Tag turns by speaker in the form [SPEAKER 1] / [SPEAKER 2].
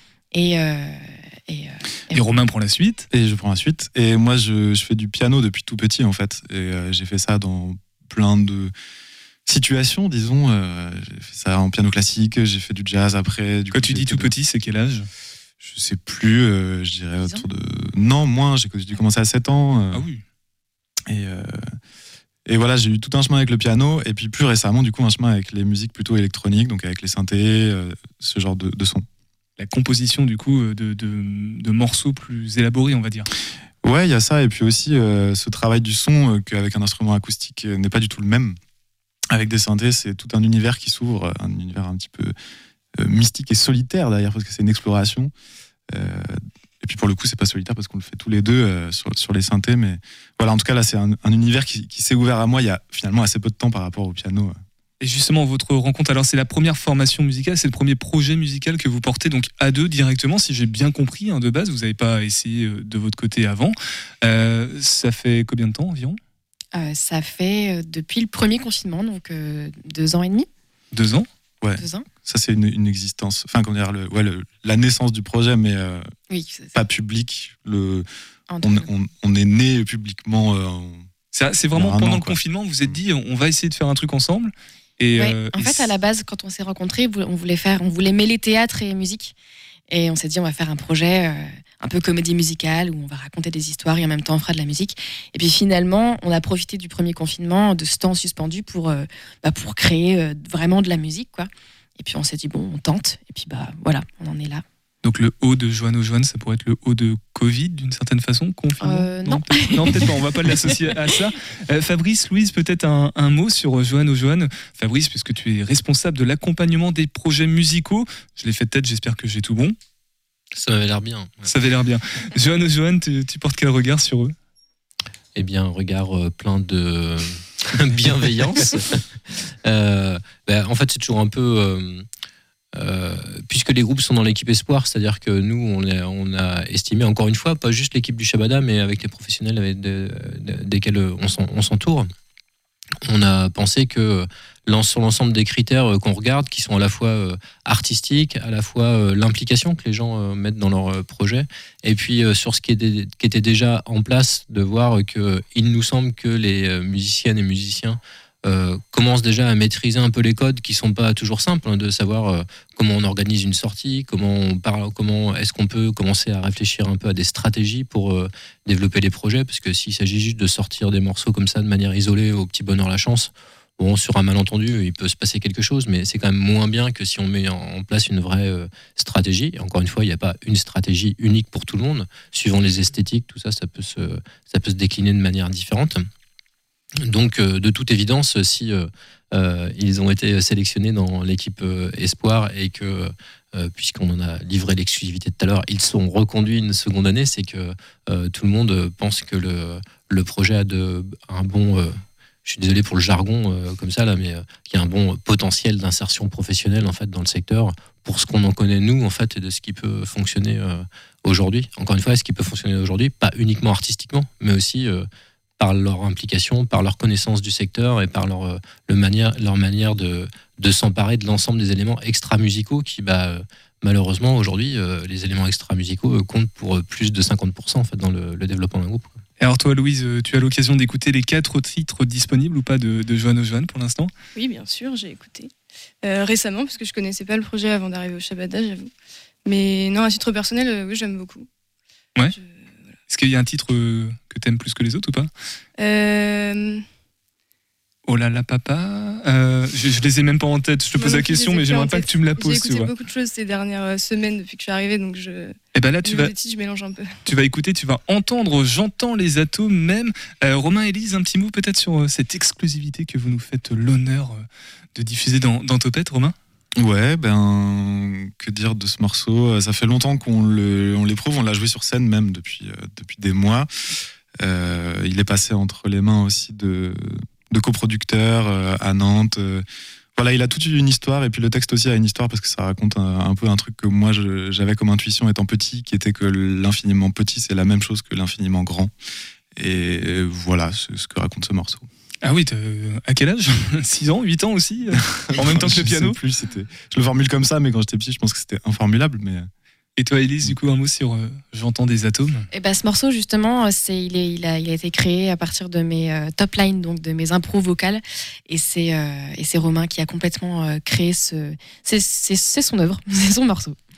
[SPEAKER 1] Et, euh, et, euh,
[SPEAKER 2] Et Romain prend la suite.
[SPEAKER 3] Et je prends la suite. Et moi, je, je fais du piano depuis tout petit, en fait. Et euh, j'ai fait ça dans plein de situations, disons. Euh, j'ai fait ça en piano classique, j'ai fait du jazz après. Du
[SPEAKER 2] Quand
[SPEAKER 3] coup,
[SPEAKER 2] tu dis tout
[SPEAKER 3] de-
[SPEAKER 2] petit, c'est quel âge?
[SPEAKER 3] Je sais plus, euh, je dirais autour de. Non, moins, j'ai j'ai commencé à 7 ans. euh,
[SPEAKER 2] Ah oui.
[SPEAKER 3] Et, euh, et voilà, j'ai eu tout un chemin avec le piano, et puis plus récemment, du coup, un chemin avec les musiques plutôt électroniques, donc avec les synthés, euh, ce genre de, de son.
[SPEAKER 2] La composition du coup de, de- de morceaux plus élaborés on va dire.
[SPEAKER 3] Ouais, il y a ça, et puis aussi euh, ce travail du son euh, qu'avec un instrument acoustique euh, n'est pas du tout le même. Avec des synthés, c'est tout un univers qui s'ouvre, un univers un petit peu euh, mystique et solitaire d'ailleurs, parce que c'est une exploration. Euh, et puis pour le coup, c'est pas solitaire parce qu'on le fait tous les deux euh, sur, les synthés, mais voilà, en tout cas là, c'est un, un univers qui, s'est ouvert à moi il y a finalement assez peu de temps par rapport au piano.
[SPEAKER 2] Et justement, votre rencontre, alors c'est la première formation musicale, c'est le premier projet musical que vous portez donc à deux directement, si j'ai bien compris, hein, de base, vous n'avez pas essayé de votre côté avant. Ça fait combien de temps environ?
[SPEAKER 1] Ça fait euh, depuis le premier confinement, donc euh, deux ans et demi.
[SPEAKER 2] Deux ans?
[SPEAKER 3] Ouais.
[SPEAKER 1] Deux ans.
[SPEAKER 3] Ça, c'est une, une existence, enfin, comment dire, le, ouais, le- la naissance du projet, mais euh,
[SPEAKER 1] Oui,
[SPEAKER 3] pas public. Le, on, on- on est né publiquement. euh, en-
[SPEAKER 2] C'est vraiment pendant
[SPEAKER 3] an,
[SPEAKER 2] le confinement, vous vous êtes dit, on va essayer de faire un truc ensemble. Et,
[SPEAKER 1] Ouais.
[SPEAKER 2] euh,
[SPEAKER 1] en
[SPEAKER 2] et
[SPEAKER 1] fait, à la base, quand on s'est rencontrés, on voulait faire, on voulait mêler théâtre et musique, et on s'est dit on va faire un projet, euh, un peu comédie musicale où on va raconter des histoires et en même temps on fera de la musique. Et puis finalement, on a profité du premier confinement, de ce temps suspendu pour, euh, bah, pour créer euh, vraiment de la musique. quoi. Et puis on s'est dit, bon, on tente. Et puis bah voilà, on en est là.
[SPEAKER 2] Donc le haut de Joanne aux Joanne, ça pourrait être le haut de Covid d'une certaine façon, confinement
[SPEAKER 1] Euh, non.
[SPEAKER 2] peut-être non, peut-être pas, on va pas l'associer à ça. Euh, Fabrice, Louise, peut-être un, un mot sur Joanne aux Joanne. Fabrice, puisque tu es responsable de l'accompagnement des projets musicaux, je l'ai fait de tête, j'espère que j'ai tout bon.
[SPEAKER 4] Ça avait l'air bien.
[SPEAKER 2] Ça avait l'air bien. Joanne aux Joanne, tu, tu portes quel regard sur eux?
[SPEAKER 4] Eh bien, un regard euh, plein de bienveillance. Euh, ben, en fait, c'est toujours un peu. euh, euh, puisque les groupes sont dans l'équipe Espoir, c'est-à-dire que nous, on a, on a estimé, encore une fois, pas juste l'équipe du Shabada, mais avec les professionnels avec de- de- desquels on s'entoure, on a pensé que l'en- sur l'ensemble des critères euh, qu'on regarde, qui sont à la fois euh, artistiques, à la fois euh, l'implication que les gens euh, mettent dans leur euh, projet, et puis euh, sur ce qui, était déjà en place, de voir que il nous semble que les euh, musiciennes et musiciens euh, commencent déjà à maîtriser un peu les codes qui sont pas toujours simples, hein, de savoir euh, comment on organise une sortie, comment on parle, comment est-ce qu'on peut commencer à réfléchir un peu à des stratégies pour euh, développer les projets, parce que s'il s'agit juste de sortir des morceaux comme ça de manière isolée au petit bonheur la chance, bon sur un malentendu il peut se passer quelque chose, mais c'est quand même moins bien que si on met en place une vraie stratégie. Et encore une fois, il n'y a pas une stratégie unique pour tout le monde, suivant les esthétiques, tout ça, ça peut se, ça peut se décliner de manière différente. Donc, euh, de toute évidence, si euh, euh, ils ont été sélectionnés dans l'équipe Espoir et que, puisqu'on en a livré l'exclusivité tout à l'heure, ils sont reconduits une seconde année, c'est que tout le monde pense que le, le projet a de, un bon. je suis désolé pour le jargon comme ça là, mais qu'il y a un bon potentiel d'insertion professionnelle en fait dans le secteur pour ce qu'on en connaît nous en fait et de ce qui peut fonctionner aujourd'hui. Encore une fois, ce qui peut fonctionner aujourd'hui, pas uniquement artistiquement, mais aussi par leur implication, par leur connaissance du secteur et par leur, euh, le manière, leur manière de, de s'emparer de l'ensemble des éléments extra-musicaux qui, bah, euh, malheureusement, aujourd'hui, euh, les éléments extra-musicaux comptent pour plus de 50% en fait, dans le, le développement d'un groupe.
[SPEAKER 2] alors toi, Louise, tu as l'occasion d'écouter les quatre titres disponibles ou pas de, de Joanne aux Joanne pour l'instant?
[SPEAKER 5] Oui, bien sûr, j'ai écouté. Euh, récemment, parce que je connaissais pas le projet avant d'arriver au Shabada, j'avoue. Mais non, à titre personnel, euh, oui, j'aime beaucoup.
[SPEAKER 2] Ouais. Est-ce qu'il y a un titre euh, que t'aimes plus que les autres ou pas
[SPEAKER 5] Euh,
[SPEAKER 2] Oh là là, papa. Euh, je, je les ai même pas en tête. Je te pose
[SPEAKER 5] non
[SPEAKER 2] la question, mais j'aimerais pas que tu me la
[SPEAKER 5] J'ai
[SPEAKER 2] poses. Tu
[SPEAKER 5] écouté
[SPEAKER 2] vois.
[SPEAKER 5] beaucoup de choses ces dernières semaines depuis que je suis arrivée, donc je.
[SPEAKER 2] Eh ben là, tu vas-
[SPEAKER 5] je mélange un peu.
[SPEAKER 2] Tu vas écouter, tu vas entendre J'entends les atomes même. Euh, Romain, Élise, un petit mot peut-être sur cette exclusivité que vous nous faites l'honneur de diffuser dans, dans Topette, Romain?
[SPEAKER 3] Ouais, ben que dire de ce morceau? Euh, Ça fait longtemps qu'on l'éprouve, on l'a joué sur scène même depuis, euh, depuis des mois. Euh, il est passé entre les mains aussi de, de coproducteurs à Nantes. voilà, il a toute une histoire et puis le texte aussi a une histoire parce que ça raconte un, un peu un truc que moi j'avais comme intuition étant petit, qui était que l'infiniment petit c'est la même chose que l'infiniment grand. Et voilà, c'est ce que raconte ce morceau.
[SPEAKER 2] Ah oui, à quel âge 6 ans, 8 ans aussi euh, En même temps que le
[SPEAKER 3] sais
[SPEAKER 2] piano
[SPEAKER 3] plus, c'était- je le formule comme ça, mais quand j'étais petit, je pense que c'était informulable. Mais...
[SPEAKER 2] Et toi, Élise, du coup, un mot sur euh, J'entends des atomes
[SPEAKER 1] Et ben, ce morceau, justement, euh, c'est, il, est, il, a, il a été créé à partir de mes euh, top lines, donc de mes impros vocales. Et c'est, euh, et c'est Romain qui a complètement euh, créé ce. C'est, c'est, c'est son œuvre, c'est son morceau.